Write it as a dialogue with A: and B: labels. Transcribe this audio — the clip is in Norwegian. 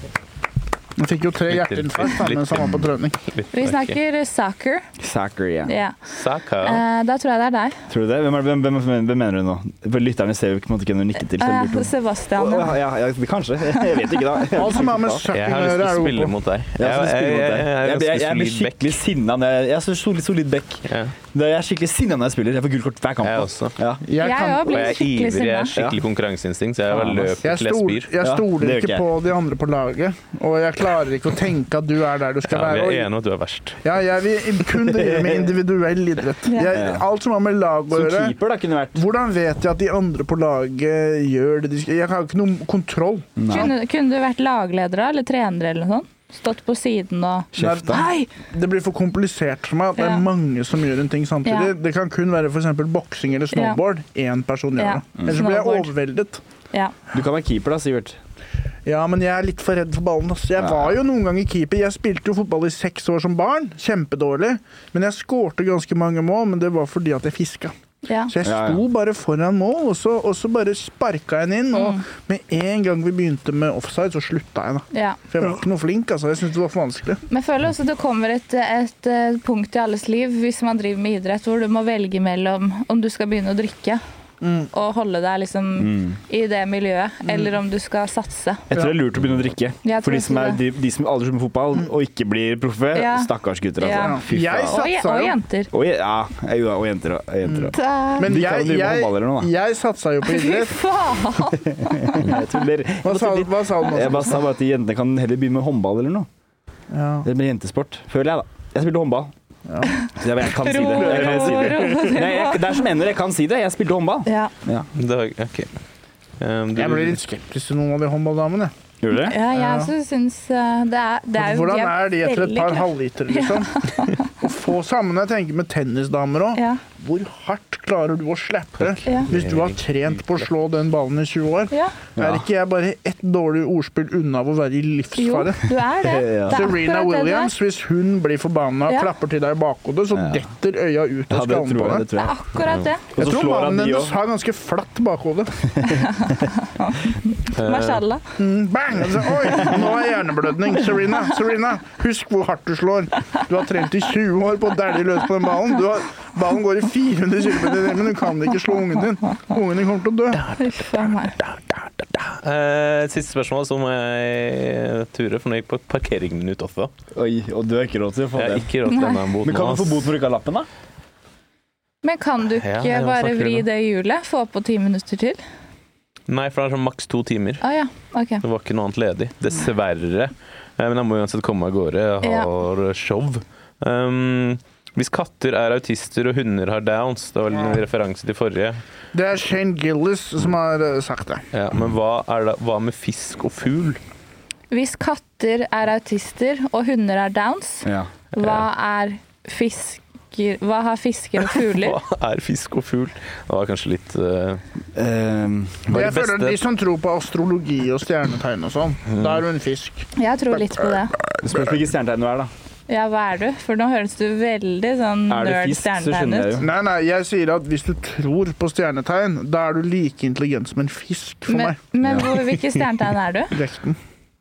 A: Han fikk jo tre
B: Litt til,
A: hjerteinfarkt da,
B: litt
A: mens han var på trening.
B: Litt
C: vi
B: merkelig.
C: snakker soccer.
D: Sacker, ja.
C: Ja.
B: Saka.
C: Eh, Da tror jeg det er deg.
D: Tror du det? Hvem, er, hvem, hvem, hvem mener du nå? For lytterne ser jo ikke på en måte ikke når du nikker til. så jeg
C: Eh,
D: lurte
C: Sebastian.
D: på-
C: ja.
D: Å, ja, ja, ja, kanskje. Jeg vet ikke, da.
A: Alt som har med
B: Jeg
A: søkken å
B: har lyst til
A: gjøre,
B: å
A: er du
B: spille
A: god på.
B: mot deg.
D: Jeg, jeg, jeg,
B: er
D: jeg, jeg,
B: ganske
D: jeg, jeg blir
B: solid back.
D: skikkelig sinna når jeg, jeg er så solid, solid back.
B: Ja.
D: Det- Jeg er skikkelig sinna når jeg spiller. Jeg får gult kort hver kamp.
B: Jeg
D: da.
B: også.
D: Ja.
A: Jeg,
C: Jeg
A: kan,
C: òg
B: Og
C: blir
B: jeg er
C: skikkelig
B: ivrig. Jeg
C: sinna.
B: er skikkelig konkurranseinstinkt, så jeg bare
D: Faen, ass.
B: løper
A: jeg,
B: til jeg
A: stol,
B: spyr.
A: jeg
D: Ja, det
A: stoler
D: gjør
A: ikke
D: ikke
A: på de andre på laget, og jeg klarer ikke å tenke at du er der du
B: Ja,
A: skal
B: vi
A: være.
B: er
A: og-
B: enige om at du er verst.
A: Ja, jeg vil kun drive med individuell idrett.
C: Ja.
A: Jeg, alt som har med lag å
D: Som
A: gjøre.
D: keeper da kunne vært
A: Hvordan vet jeg at de andre på laget gjør det de skal? Jeg har jo ikke noe kontroll.
C: Kunne, kunne du vært lagleder da, eller trener eller noe sånt? Stått på siden og
D: sjef, da.
C: Hei!
A: Det blir for komplisert for meg at det
C: Ja.
A: er mange som gjør en ting samtidig.
C: Ja.
A: Det kan kun være f.eks. boksing eller snowboard. Én person
C: Ja.
A: gjør det. Ellers så blir jeg
C: Snowboard.
A: overveldet.
C: Ja.
D: Du kan være keeper, da, Sivert.
A: Ja, men jeg er litt for redd for ballen. Ass. Jeg var jo noen ganger keeper. Jeg spilte jo fotball i seks år som barn. Kjempedårlig. Men jeg skårte ganske mange mål, men det var fordi at jeg fiska.
C: ja.
A: Så jeg
D: Ja, ja.
A: sto bare foran mål, og så, og så bare sparka jeg den inn.
C: Mm.
A: Og med en gang vi begynte med offside, så slutta jeg, da.
C: ja.
A: For jeg var ikke noe flink, altså. Jeg syntes det var for vanskelig.
C: Men jeg føler også det kommer et, et eh, punkt i alles liv hvis man driver med idrett, hvor du må velge mellom om du skal begynne å drikke
A: Mm.
C: og holde deg liksom i det miljøet, eller om du skal satse.
D: Jeg tror det er lurt å begynne å drikke.
C: Jeg
D: For
C: tror
D: de som, er,
C: også
D: de, de som aldri spiller fotball og ikke blir proffe,
C: Ja.
D: stakkars gutter,
C: Ja.
D: altså. Fy
A: Jeg
D: faen.
A: sa-
C: Og, je-
A: Satsa
C: og
A: jo.
C: jenter.
D: Og, ja, jeg- og jenter og jenter også.
C: Da-
A: Men
D: De kan jo
A: Mm. jeg,
D: drive med
A: jeg,
D: håndball eller noe, da.
A: jeg satsa jo på
C: Fy
A: idrett.
C: faen!
D: Jeg tuller.
A: Hva sa, hva sa du nå?
D: Jeg bare sa bare at de jentene kan heller begynne med håndball eller noe.
A: Ja.
D: Det blir jentesport, føler jeg, da. Jeg spilte håndball.
A: Ja.
D: Så jeg, jeg kan si det. Jeg kan si det. Nei, jeg, det er som ender, jeg kan si det. Jeg spilte håndball.
C: Ja.
D: Ja.
B: Det var, ok. Um, du,
A: Jeg blir litt skeptisk til noen av de håndballdamene.
D: Gjorde du det?
C: ja, jeg også syns eh, det er, det er jo
A: Hvordan
C: de
A: er de etter et
C: veldig
A: par
C: kraft-
A: halvliter, liksom? Å få sammen, jeg tenker med tennisdamer òg.
C: Ja.
A: Hvor hardt klarer du å slappe
C: Ja.
A: hvis du har trent på å slå den ballen i 20 år?
C: Ja.
A: Er ikke jeg bare ett dårlig ordspill unna av å være i
C: Jo,
A: livsfare?
C: du er det. det
D: Ja.
C: er
A: Serena
C: akkurat det du er.
A: Williams, hvis hun blir forbanna og
C: Ja.
A: klapper til deg i bakhodet, så
D: Ja.
A: detter øya ut
D: Ja,
A: av
D: det
A: skallen
D: tror
A: på deg.
D: jeg. Det tror
C: Det er
D: jeg.
C: akkurat det.
D: Og
A: Jeg
D: så
A: tror
D: slår han
A: mannen
D: de
A: hennes
D: òg.
A: har ganske flatt bakhode.
C: Mashallah.
A: Mm, Bang! Og så, Oi, nå er hjerneblødning. Serena, Serena, husk hvor hardt du slår. Du har trent i 20 år på å dælje løs på den ballen. Du har, ballen går i 400 km i timen. Du kan ikke slå ungen din. Ungen din kommer til å dø.
C: Huff a meg.
B: eh, siste spørsmål som jeg turer, for nå gikk på parkeringen min ut også.
D: Oi, og du har ikke råd til å få
B: Jeg har
D: den.
B: ikke råd til denne boten.
D: Men kan du få
B: ass.
D: bot for å ikke ha lappen, da?
C: Men kan du
B: Ja,
C: ikke
B: det er jo
C: bare
B: snakker
C: vri
B: du nå.
C: det hjulet? Få på ti minutter til?
B: Nei, for det er sånn maks to timer.
C: Å ja, ok.
B: Det var ikke noe annet ledig. Dessverre. Eh, Men jeg må uansett komme av gårde. Jeg har eh, show. Um, hvis katter er autister og hunder har downs, det var en referanse til forrige.
A: Det er Shane Gillis som har eh, sagt det.
B: Ja, men hva, er det, hva med fisk og fugl?
C: Hvis katter er autister og hunder er downs,
D: Ja.
C: hva er fisk fisker, hva har fisker og fugler?
B: Hva er fisk og fugl? Det var kanskje litt eh,
D: Ehm,
B: var
A: Jeg
B: det
A: føler De
B: beste.
A: som tror på astrologi og stjernetegn og sånn,
D: Mm.
A: da er du en fisk.
C: Jeg tror litt på det.
D: det spørs hvilket stjernetegn du er, da.
C: Ja, hva er du? For nå høres du veldig sånn
D: Er du
C: nerd
D: fisk, så skjønner
C: stjernetegn
D: jeg
C: ut.
D: jo.
A: Nei, nei, jeg sier at hvis du tror på stjernetegn, da er du like intelligent som en fisk for
C: Men,
A: meg.
C: men hvor, hvilke stjernetegn er du?
A: Vekten.